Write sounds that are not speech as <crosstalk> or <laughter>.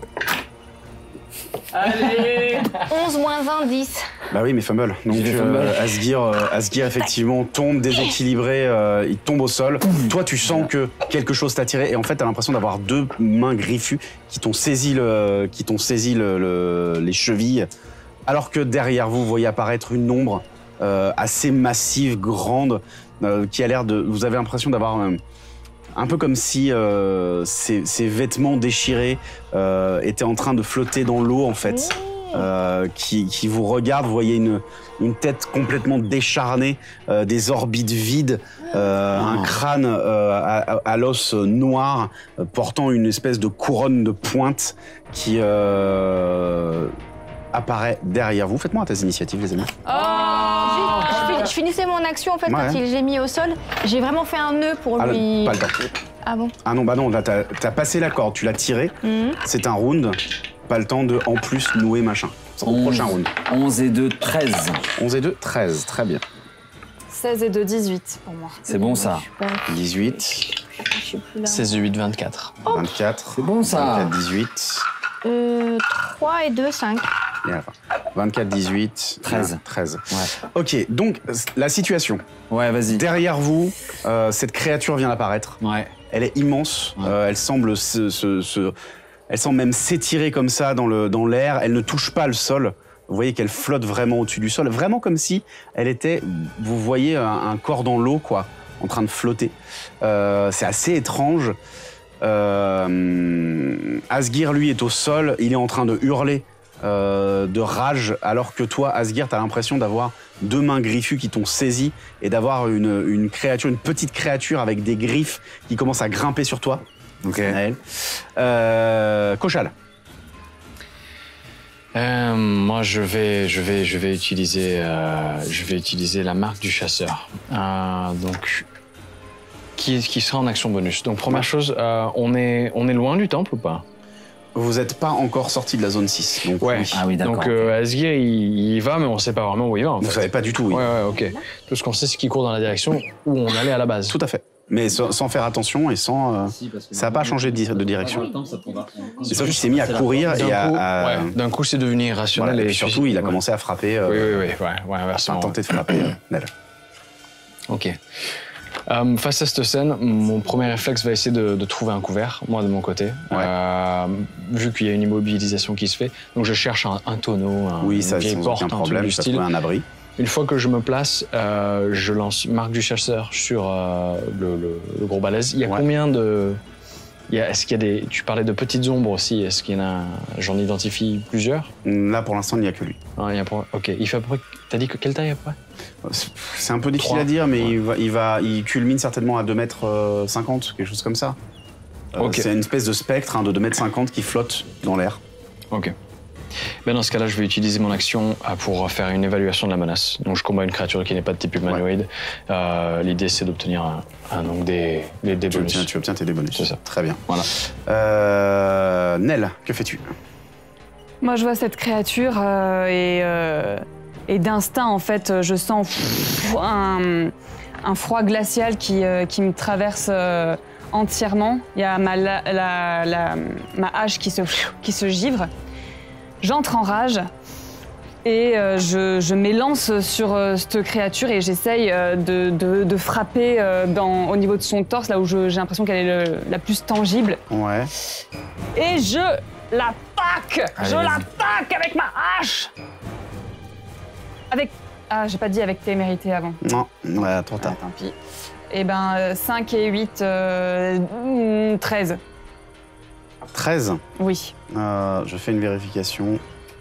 Allez 11 <laughs> moins 1, 10. Bah oui, mais fumble. Donc euh, Asgir, euh, Asgir, effectivement tombe déséquilibré, euh, il tombe au sol. Toi, tu sens que quelque chose t'a tiré et en fait, t'as l'impression d'avoir deux mains griffues qui t'ont saisi, le, qui t'ont saisi le- le- les chevilles, alors que derrière vous, vous voyez apparaître une ombre euh, assez massive, grande, euh, qui a l'air de. Vous avez l'impression d'avoir euh, un peu comme si euh, ces, ces vêtements déchirés euh, étaient en train de flotter dans l'eau en fait euh, qui, qui vous regarde. Vous voyez une, une tête complètement décharnée, euh, des orbites vides, euh, un crâne euh, à, à- à l'os noir euh, portant une espèce de couronne de pointe qui euh, apparaît derrière vous. Faites-moi un test d'initiative, les amis. Je, je finissais mon action en fait Ouais. quand il j'ai mis au sol. J'ai vraiment fait un nœud pour Ah, lui. pas le temps. Ah bon? Ah non, bah non, là, t'as as passé la corde, tu l'as tiré. Mhm. C'est un round. Pas le temps de, en plus, nouer machin. C'est au prochain round. 11 et 2, 13. 11 et 2, 13. Très bien. 16 et 2, 18 pour moi. C'est bon ça. 18, Je suis plus là. 16 8, 24. 24. C'est bon ça. 24, 18. Euh, 3 et 2, 5. Et à la fin. 24, 18. 13. 13. Ouais. Ok, donc la situation. Ouais, vas-y. Derrière vous, euh, cette créature vient d'apparaître. Ouais. Elle est immense. Ouais. Euh, elle semble se, se- se- elle semble même s'étirer comme ça dans le dans l'air. Elle ne touche pas le sol. Vous voyez qu'elle flotte vraiment au-dessus du sol, vraiment comme si elle était. Vous voyez un, un corps dans l'eau, quoi, en train de flotter. Euh, c'est assez étrange. Euh, Asgir, lui, est au sol. Il est en train de hurler euh, de rage, alors que toi, Asgir, t'as l'impression d'avoir deux mains griffues qui t'ont saisi et d'avoir une, une créature, une petite créature avec des griffes qui commence à grimper sur toi. Ok. Naël. Euh, Kochal. Euh, moi, je vais, je vais, je vais utiliser, euh, je vais utiliser la marque du chasseur. Euh, donc, qui, qui sera en action bonus. Donc, première chose, euh, on est, on est loin du temple ou pas? Vous n'êtes pas encore sorti de la zone 6. Donc Ouais. oui. Ah oui, d'accord. Donc, euh, Asgir, il, il y va, mais on sait pas vraiment où il va. En Vous fait. savez pas du tout, oui. Ouais, ouais, ok. Tout ce qu'on sait, c'est qu'il court dans la direction où on allait à la base. Tout à fait. Mais sans, sans faire attention et sans. euh, ça n'a pas changé de, di- de direction. C'est sauf qu'il s'est mis à courir et à. coup, à- ouais, d'un coup, c'est devenu irrationnel. voilà. Et surtout, il a commencé à frapper. euh, Oui, oui, oui, ouais, ouais, à tenter de frapper Nel. Ok. Euh, face à cette scène, mon premier réflexe va essayer de, de trouver un couvert, moi de mon côté, Euh, vu qu'il y a une immobilisation qui se fait. Donc je cherche un, un tonneau, un, Oui, une vieille porte, un truc du style. un abri. Une fois que je me place, euh, je lance marque du chasseur sur le, le- le gros balèze. Il y a Ouais. combien de... Est-ce qu'il y a des... Tu parlais de petites ombres aussi. Est-ce qu'il y en a... J'en identifie plusieurs? Là, pour l'instant, il n'y a que lui. Ah, il y a pour- Ok. Il fait à peu près... T'as dit que quelle taille après C'est un peu difficile à dire, mais il, va, il, va, il culmine certainement à 2 mètres euh, 50, quelque chose comme ça. Euh. C'est une espèce de spectre hein, de 2 mètres 50 qui flotte dans l'air. Ok. Ben dans ce cas-là, je vais utiliser mon action euh, pour faire une évaluation de la menace. Donc je combats une créature qui n'est pas de type humanoïde. Euh, L'idée c'est d'obtenir un, un- donc des, des, des Tu bonus. obtiens, tu obtiens tes dés bonus. C'est ça. Très bien. Voilà. Euh, Nel, que fais-tu? Moi, je vois cette créature euh, et, euh, et d'instinct, en fait, je sens pff, un, un froid glacial qui, euh, qui me traverse euh, entièrement. Il y a ma, la- la- la- ma hache qui se, qui se givre. J'entre en rage Et euh, je, je m'élance sur euh, cette créature et j'essaye euh, de, de- de frapper euh, dans, au niveau de son torse, là où je- j'ai l'impression qu'elle est le- la plus tangible. Ouais. Et je l'attaque Allez, Je vas-y. l'attaque avec ma hache Avec... Ah, j'ai pas dit avec témérité avant. Non, ouais, trop Ah, tard. tant pis. Eh ben, euh, 5 et 8, euh, mm, 13. 13. Oui. Euh, je fais une vérification.